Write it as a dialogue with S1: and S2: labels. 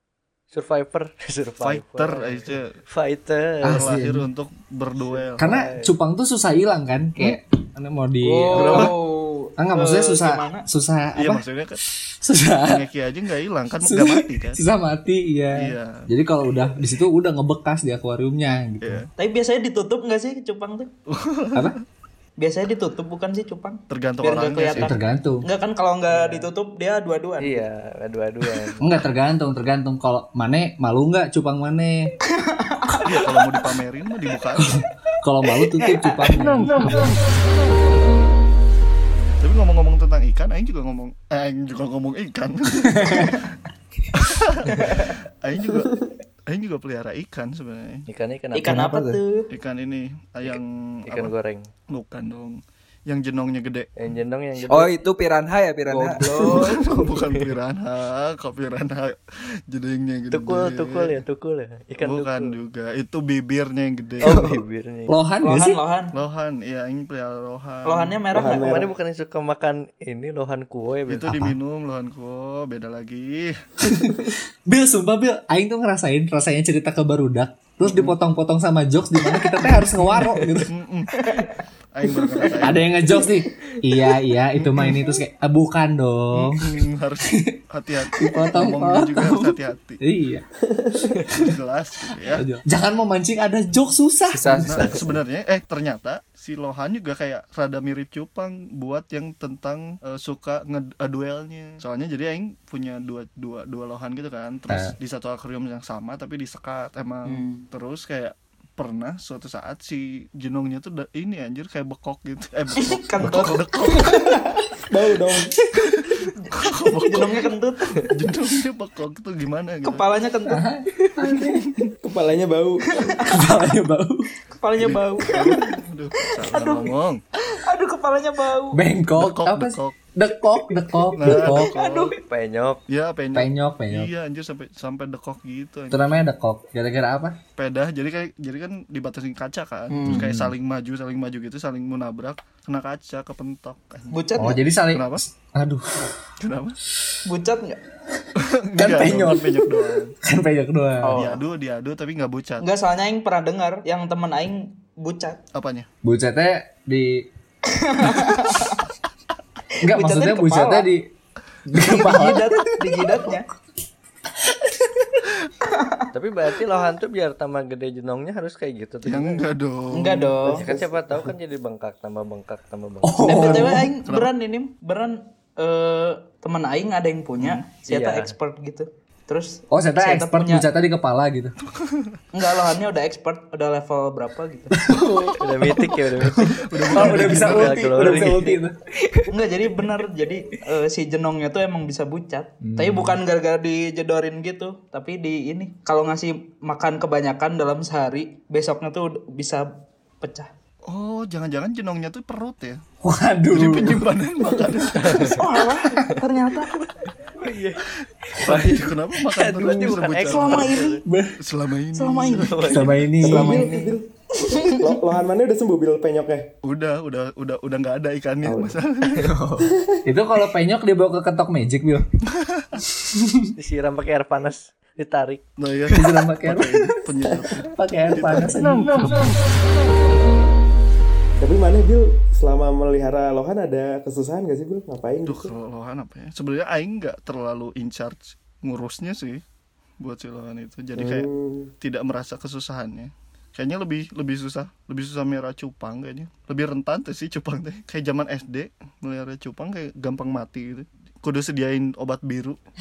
S1: survivor, survivor.
S2: fighter aja.
S1: Fighter.
S3: Ah,
S2: Terlahir untuk berduel.
S3: karena cupang tuh susah hilang kan kayak ane mau di
S4: Oh.
S3: Ah, nggak maksudnya
S4: eh,
S3: susah
S4: gimana?
S3: susah
S2: Iya
S3: apa
S2: maksudnya kan
S3: susah
S2: ngeki aja nggak hilang kan
S3: susah,
S2: nggak mati kan.
S3: susah mati iya.
S2: Iya.
S3: jadi kalau udah di situ udah ngebekas di akuariumnya gitu
S2: Iya.
S4: Tapi biasanya ditutup nggak sih cupang tuh?
S3: apa
S4: biasanya ditutup bukan sih cupang?
S2: Tergantung
S4: Biar
S2: orangnya sih.
S3: Ya,
S4: kelihatan.
S3: tergantung.
S4: Enggak kan kalau nggak ditutup dia dua-duaan.
S1: Iya, dua-duaan.
S3: Enggak tergantung, tergantung kalau Mane malu nggak cupang Mane.
S2: Iya kalau mau dipamerin mah dibuka.
S3: Kalau malu tutup cupangnya.
S2: Ngomong-ngomong tentang ikan, Aing juga ngomong, eh, Aing juga ngomong ikan. Aing juga, Aing juga pelihara ikan sebenarnya.
S1: Ikannya ikan apa?
S4: Ikan apa tuh?
S2: Ikan ini, yang
S1: Ikan
S2: apa?
S1: goreng.
S2: Bukan dong, yang jenongnya gede.
S1: Yang jendong yang gede.
S5: Oh itu piranha ya piranha.
S2: Goblok, bukan piranha, kok piranha jedingnya yang gede.
S1: Tukul, tukul ya, tukul ya. Ikan
S2: Bukan
S1: tukul.
S2: juga, itu bibirnya yang gede.
S1: Oh, bibirnya.
S3: Lohan
S4: Lohan,
S3: sih?
S4: lohan.
S2: Lohan, iya Aing pelihara lohan.
S4: Lohannya merah nggak?
S1: Kemarin bukan yang suka makan ini lohan kue
S2: Itu diminum lohan ko, beda lagi.
S3: Bil, sumpah Bil, Aing tuh ngerasain rasanya cerita ke barudak. Terus dipotong-potong sama jokes di mana kita teh harus ngewaro gitu.
S2: Aing baru.
S3: Ada yang ngejokes nih. Iya, iya, itu mah ini terus kayak "Ah, bukan dong.
S2: Hmm, harus hati-hati. Ngomongnya juga harus hati-hati.
S3: Iya.
S2: Jelas gitu ya.
S3: Jangan memancing ada jokes susah.
S5: Susah
S2: Nah,
S5: susah.
S2: sebenarnya eh ternyata si Lohan juga kayak rada mirip Cupang buat yang tentang eh, suka ngeduelnya. Soalnya jadi aing punya dua dua dua Lohan gitu kan. Terus di satu akuarium yang sama tapi disekat emang. Terus kayak pernah suatu saat si jenongnya tuh ini anjir kayak bekok gitu. Eh bekok.
S4: Kentut.
S2: bekok.
S6: Bau dong.
S4: Jenongnya kentut.
S2: Jenongnya bekok itu gimana gitu.
S4: Kepalanya kentut.
S6: Kepalanya bau.
S3: Kepalanya bau.
S4: Kepalanya bau.
S2: Aduh, salah ngomong.
S4: Aduh kepalanya bau.
S3: Bengkok. Apa sih?
S2: Dekok.
S3: Dekok, dekok,
S2: Nah,
S3: dekok.
S2: dekok.
S1: penyok.
S2: Iya, penyok.
S3: Penyok, penyok.
S2: Iya, anjir sampai sampai dekok gitu.
S3: Itu namanya dekok. Gara-gara apa?
S2: Sepeda jadi kayak jadi kan dibatasin kaca kan. Terus kayak saling maju, saling maju gitu, saling menabrak, kena kaca, kepentok. Anjir.
S4: Bucat
S3: Oh,
S4: nggak?
S3: jadi saling
S2: Kenapa?
S3: Aduh,
S2: Kenapa?
S4: Bucat nggak?
S3: Kan penyok.
S2: bukan penyok doang.
S3: kan penyok doang.
S4: Oh.
S2: Diadu, diadu tapi nggak bucat.
S4: Enggak, soalnya Aing pernah dengar yang temen Aing bucat.
S2: Apanya?
S3: Bucatnya di Enggak, maksudnya
S4: di
S3: bucatnya
S4: kepala.
S3: di di.
S4: Jidat, di jidatnya.
S1: Tapi berarti lohan tuh biar tambah gede jenongnya harus kayak gitu tuh.
S2: Ya enggak dong.
S4: Enggak dong.
S1: Ya kan siapa tahu kan jadi bengkak tambah bengkak tambah bengkak.
S3: Oh.
S4: Eh, BTW Aing beran ini, beran eh teman Aing ada yang punya, saya
S1: Iya.
S4: expert gitu. Terus
S3: Oh, saya
S4: Saya
S3: expert
S4: punya-
S3: bucatnya di kepala gitu.
S4: enggak lohannya udah expert, udah level berapa gitu.
S1: udah mitik ya udah mitik.
S3: Oh, udah bisa
S1: Udah
S3: ulti, udah bisa ulti itu.
S4: Enggak, jadi bener jadi eh, si jenongnya tuh emang bisa bucat.
S3: Hmm.
S4: Tapi bukan gara-gara dijedorin gitu, tapi di ini kalau ngasih makan kebanyakan dalam sehari, besoknya tuh bisa pecah.
S2: Oh, jangan-jangan jenongnya tuh perut ya.
S3: Waduh.
S2: Jadi penyimpanan makanan.
S4: Oh, alah,
S2: Tapi kenapa makan terus
S1: bukan
S4: selama ini,
S2: Selama ini.
S4: selama ini.
S3: Sama ini.
S4: Selama ini.
S6: Lo- Lohan mana udah sembuh bil penyoknya?
S2: Udah, udah, udah, udah nggak ada ikannya masalah.
S3: itu kalau penyok dibawa ke ketok magic, Bil.
S1: Disiram pakai air panas, ditarik.
S2: Nah ya,
S3: Disiram pakai air,
S2: penyedap.
S3: pakai air panas.
S6: Tapi mana bil selama melihara lohan ada kesusahan gak sih bil? Ngapain
S2: Duh,
S6: gitu?
S2: kalau lohan apa ya? Sebenarnya aing nggak terlalu in charge ngurusnya sih buat si lohan itu. Jadi kayak
S6: Hmm.
S2: tidak merasa kesusahannya. Kayaknya lebih lebih susah, lebih susah merah cupang kayaknya. Lebih rentan tuh sih cupang teh. Kayak zaman SD melihara cupang kayak gampang mati gitu. Kudu sediain obat biru.